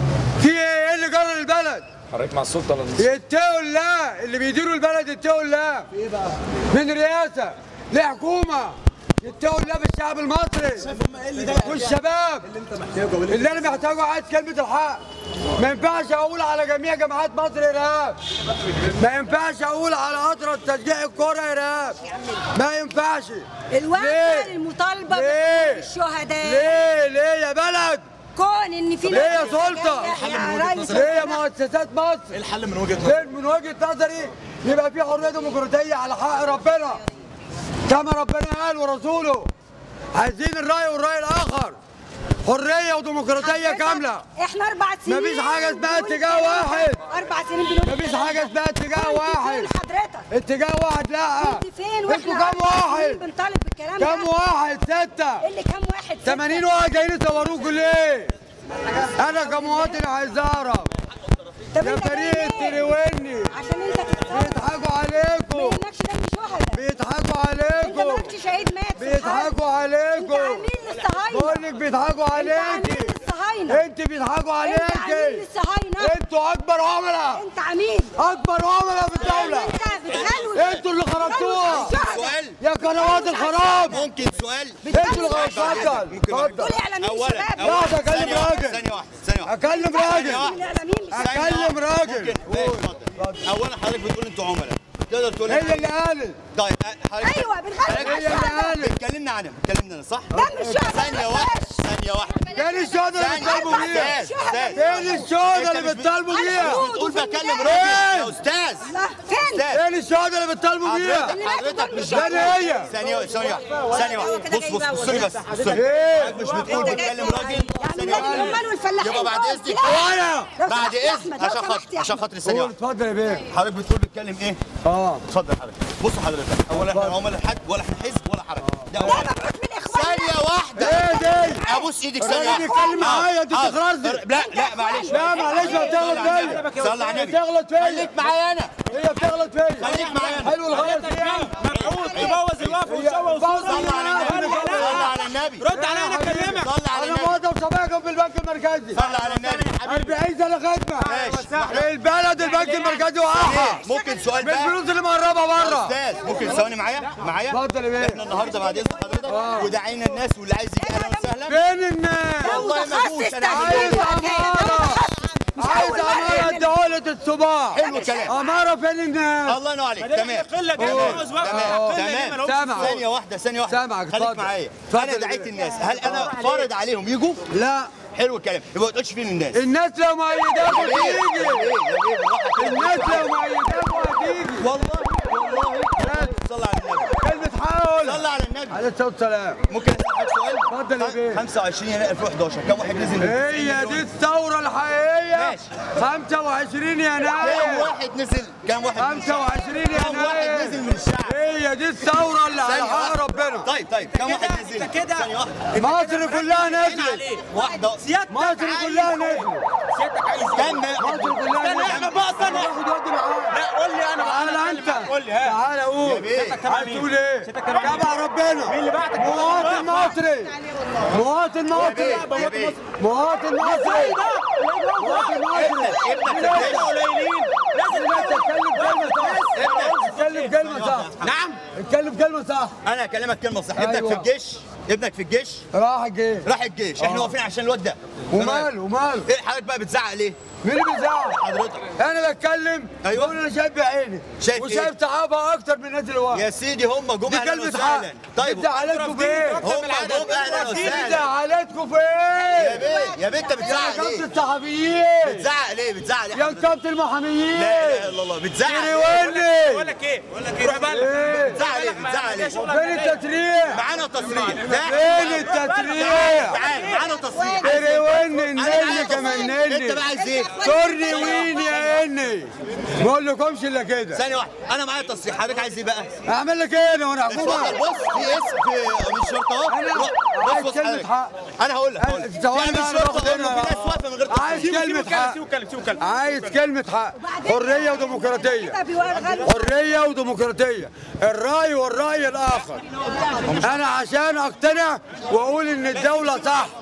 في إيه؟ إيه اللي جرى البلد حضرتك مع السلطة ولا يتقوا الله اللي بيديروا البلد يتقوا الله من رئاسة لحكومة. يتقوا الله بالشعب المصري. والشباب اللي أنا محتاجه عايز كلمة الحق. ما ينفعش أقول على جميع جامعات مصر ارهاب ما ينفعش أقول على اطرس تشجيع الكورة ارهاب ما ينفعش. الوقفه ليه؟ المطالبة ليه؟ بحقوق الشهداء. ليه؟ ليه يا بلد؟ كون إن في ليه يا سلطة؟ ليه يا مؤسسات مصر؟ الحل من وجهة نظرك؟ فين من وجهة نظري يبقى في حرية ديمقراطية على حق ربنا. كما ربنا قال ورسوله. عايزين الرأي والرأي الآخر. حرية وديمقراطية كاملة. إحنا أربع سنين مفيش حاجة اسمها اتجاه. واحد. أربع سنين بنقول مفيش. حاجة اسمها اتجاه واحد. حضرتك اتجاه واحد لا. كنت فين وإحنا أنتوا كام واحد؟ بنطالب بالكلام ده؟ كام واحد؟ ستة. اللي كام واحد؟ ستة؟ 80 واحد جايين يصوروكوا ليه؟ أنا كمواطن عايز اعرف يا فريق؟ ترويني عشان أنت تتصرف. بيضحكوا ما عليكم شهداء بيضحكوا أنت عليكم مالكش شهيد مات. بيضحكوا انت عليكم لك بيضحكوا أنت عميل عليكي أنت بيضحكوا أنت عميل عليكي أنتوا أكبر عملاء. أنت عميل. أكبر عملاء في الدولة. أنتوا اللي خربتوها. سؤال. يا قنوات الخراب. ممكن سؤال؟ أنتوا اللي اتفضل. اتفضل اولا. لا، ده كلم ثانية واحدة، راجل. ثانية واحدة. ثانية واحدة. أكلم راجل. أكلم. راجل. اولا حضرتك بتقول أنتوا عملاء. تقدر تقول هي اللي قالت. طيب حضرتك أيوه بنغلب هي اللي قالت. اتكلمنا عنها اتكلمنا أنا صح؟ دم الشهداء ثانية واحدة ثانية واحدة. فين الشهداء اللي بتطالبوا بيها. فين الشهداء أنت اللي بتطالبوا بيها. بتقول بكلم؟ راجل يا أستاذ. فين؟ فين الشهداء اللي بتطالبوا بيها. حضرتك مش فين هي. ثانية ثانية ثانية واحدة. بص بص بص لي بس بص. إيه مش بتقول بتكلم راجل. يعني ثانية واحدة. العمال والفلاحين. يبقى بعد إذنك. بعد سمحت يا اذن أحمد، لو عشان خاطر عشان. خاطر ثانية واحدة. اتفضل يا بيه حضرتك بتقول بتكلم إيه؟ آه. اتفضل حضرتك. بص حضرتك. اولا إحنا عملاء حد ولا إحنا حزب ولا حركة. ده ده أولاً. مبروك من اخواننا ثانية واحدة. إيه دي أبوس إيدك الراجل ثانية. بيتكلم معايا، انت آه. بتخرزي. لا لا معلش. لا معلش ما بتغلط فيا صلي على النبي. بتغلط فيا. خليك معايا أنا. هي بتغلط فيا. خليك معايا أنا. حلو الغلط فيها يبوظ الوقفه النبي. صلي على النبي. رد عليا أنا اكلمك البنك المركزي. صلي على النبي. 40 سنه خدمه ماشي. البلد البنك المركزي وقعها ممكن سؤال بقى؟ بالفلوس اللي مهربها بره أستاذ ممكن ثواني معايا؟ معايا؟ اتفضل يا بيه. إحنا النهارده بعد إذن حضرتك ودعينا الناس واللي عايز يجي أهلا وسهلا فين الناس؟ والله ما فيهوش أنا. عايز أمارة. عايز أمارة دولة الصباح. حلو الكلام. أمارة فين الناس؟ الله ينور عليك. تمام. قله تمام. تمام. ثانية واحدة ثانية واحدة. سامعك، خليك. معايا. يا دعيت. الناس. هل أنا فارض عليهم؟ يجوا؟ لا. حلو الكلام. يبقى ما تقولش فين الناس الناس لو ما يدافعوا؟ تيجي. الناس لو ما يدافعوا هتيجي والله والله صلى على النبي كلمة حول صلى على النبي. عليه الصلاة والسلام. ممكن أسألك سؤال؟ اتفضل يا بيه. 25 يناير 2011 كم واحد نزل من هي دي الثورة الحقيقية. ماشي. 25 كم يناير. واحد نزل؟ كم واحد من الشعب؟ 25 كم واحد نزل يناير. من الشعب؟ هي دي الثورة اللي واحدة. ربنا. طيب طيب كم واحد نزل كده. مصر كلها نزلت. واحدة. مصر كلها نزلت. سيادتك عايز كم مصر كلها استنى، إحنا نزلت بقى استنى. واخد ودي معاك لا قول لي أنا تعالى أنت. قول لي ها. تعالى قول. عايز تقول إيه؟ تبع ربنا. مين اللي بعتك؟ مواطن مصري. مواطن مصري. مواطن مصري. مواطن مصري. ابنك الجيش. قليلين لازم تتكلم كلمة صح اتكلم كلمة صح نعم. اتكلم كلمة صح. أنا أكلمك كلمة صح. ابنك أيوة. في الجيش. ابنك في الجيش راح الجيش راح الجيش إحنا واقفين عشان الواد ده وماله وماله إيه حضرتك بقى بتزعق ليه؟ مين اللي بيزعق؟ حضرتك أنا بتكلم أيوة. بقول أنا شايف بعيني شايف وشايف إيه؟ أكتر من الناس اللي واقفه يا سيدي هم جم أهلا وسهلا طيب هم زعلتكم في إيه؟ جم أهلا وسهلا زعلتكم في يا إيه؟ بيه يا بيه انت يا بتزعق ليه؟ الصحفيين بتزعق ليه؟ بتزعق ليه يا؟ نقابة المحاميين لا إله إلا الله بتزعق ليه؟ بقول لك إيه بقول لك إيه روح بالك إيه؟ بتزعق ليه؟ بتزعق ليه؟ فين التسريح؟ معانا تصريح. فين التسريح؟ تعال معانا تصريح. تريوني أنا كمان تصريح. انت بقى عايز إيه؟ ترني وين يا اني ما اقولكمش إلا كده. ثانية واحدة. أنا معايا تصريح. حضرتك عايز إيه بقى؟ أعمل لك إيه أنا وأنا اتفضل. حكومه بص في اسم في امين شرطه بص كلمة. حق. أنا هقول لك. هقول لك. في ثواني امين أنا شرطه هنا. في ناس واقفة من غير عايز كلمة حق. عايز كلمة حق. حرية وديمقراطية. حرية وديمقراطية. الرأي والرأي الآخر. أنا عشان أقتنع وأقول إن الدولة صح.